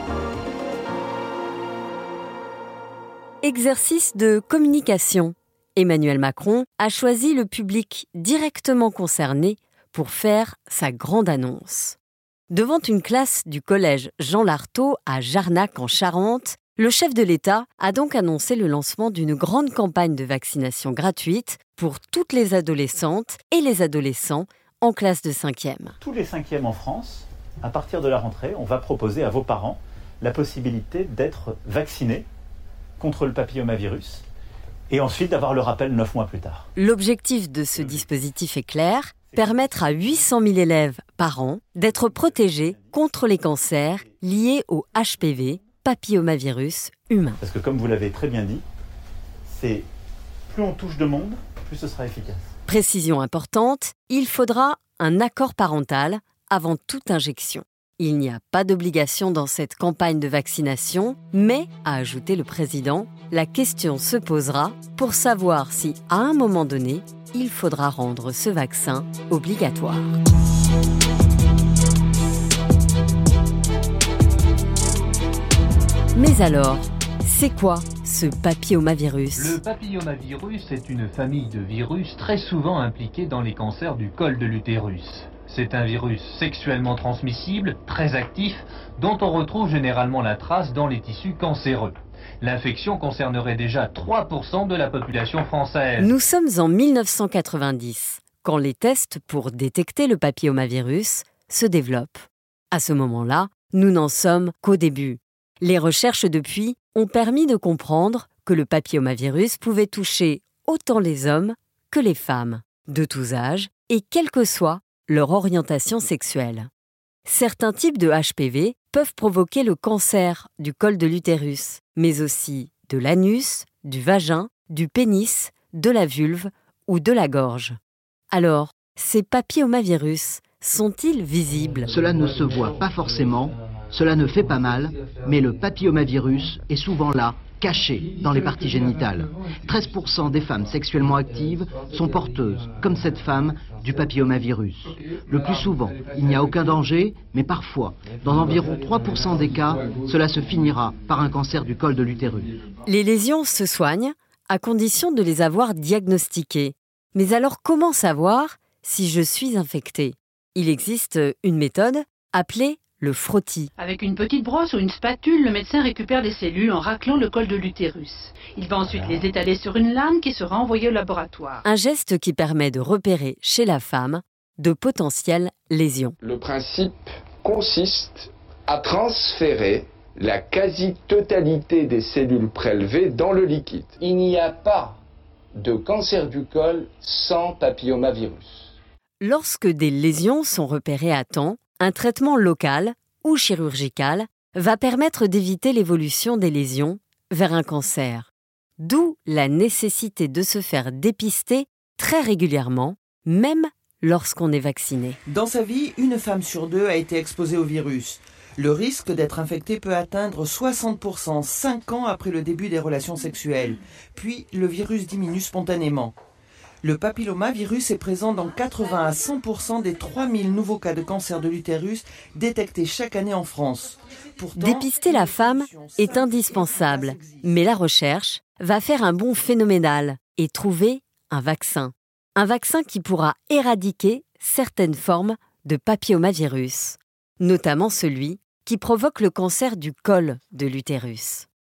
Exercice de communication. Emmanuel Macron a choisi le public directement concerné pour faire sa grande annonce. Devant une classe du collège Jean Lartaud à Jarnac en Charente, le chef de l'État a donc annoncé le lancement d'une grande campagne de vaccination gratuite pour toutes les adolescentes et les adolescents en classe de 5e. Tous les 5e en France, à partir de la rentrée, on va proposer à vos parents la possibilité d'être vaccinés contre le papillomavirus et ensuite d'avoir le rappel neuf mois plus tard. L'objectif de ce dispositif est clair, permettre à 800 000 élèves par an d'être protégés contre les cancers liés au HPV, papillomavirus humain. Parce que comme vous l'avez très bien dit, c'est plus on touche de monde, plus ce sera efficace. Précision importante, il faudra un accord parental avant toute injection. Il n'y a pas d'obligation dans cette campagne de vaccination, mais, a ajouté le président, la question se posera pour savoir si, à un moment donné, il faudra rendre ce vaccin obligatoire. Mais alors, c'est quoi ce papillomavirus? Le papillomavirus est une famille de virus très souvent impliqués dans les cancers du col de l'utérus. C'est un virus sexuellement transmissible, très actif, dont on retrouve généralement la trace dans les tissus cancéreux. L'infection concernerait déjà 3% de la population française. Nous sommes en 1990, quand les tests pour détecter le papillomavirus se développent. À ce moment-là, nous n'en sommes qu'au début. Les recherches depuis ont permis de comprendre que le papillomavirus pouvait toucher autant les hommes que les femmes, de tous âges et quel que soit leur orientation sexuelle. Certains types de HPV peuvent provoquer le cancer du col de l'utérus, mais aussi de l'anus, du vagin, du pénis, de la vulve ou de la gorge. Alors, ces papillomavirus sont-ils visibles? Cela ne se voit pas forcément, cela ne fait pas mal, mais le papillomavirus est souvent là cachés dans les parties génitales. 13% des femmes sexuellement actives sont porteuses, comme cette femme, du papillomavirus. Le plus souvent, il n'y a aucun danger, mais parfois, dans environ 3% des cas, cela se finira par un cancer du col de l'utérus. Les lésions se soignent à condition de les avoir diagnostiquées. Mais alors comment savoir si je suis infecté Il existe une méthode appelée le frottis. Avec une petite brosse ou une spatule, le médecin récupère des cellules en raclant le col de l'utérus. Il va ensuite les étaler sur une lame qui sera envoyée au laboratoire. Un geste qui permet de repérer chez la femme de potentielles lésions. Le principe consiste à transférer la quasi-totalité des cellules prélevées dans le liquide. Il n'y a pas de cancer du col sans papillomavirus. Lorsque des lésions sont repérées à temps, un traitement local ou chirurgical va permettre d'éviter l'évolution des lésions vers un cancer. D'où la nécessité de se faire dépister très régulièrement, même lorsqu'on est vacciné. Dans sa vie, une femme sur deux a été exposée au virus. Le risque d'être infecté peut atteindre 60% 5 ans après le début des relations sexuelles. Puis le virus diminue spontanément. Le papillomavirus est présent dans 80 à 100% des 3000 nouveaux cas de cancer de l'utérus détectés chaque année en France. Dépister la femme est indispensable, mais la recherche va faire un bond phénoménal et trouver un vaccin. Un vaccin qui pourra éradiquer certaines formes de papillomavirus, notamment celui qui provoque le cancer du col de l'utérus.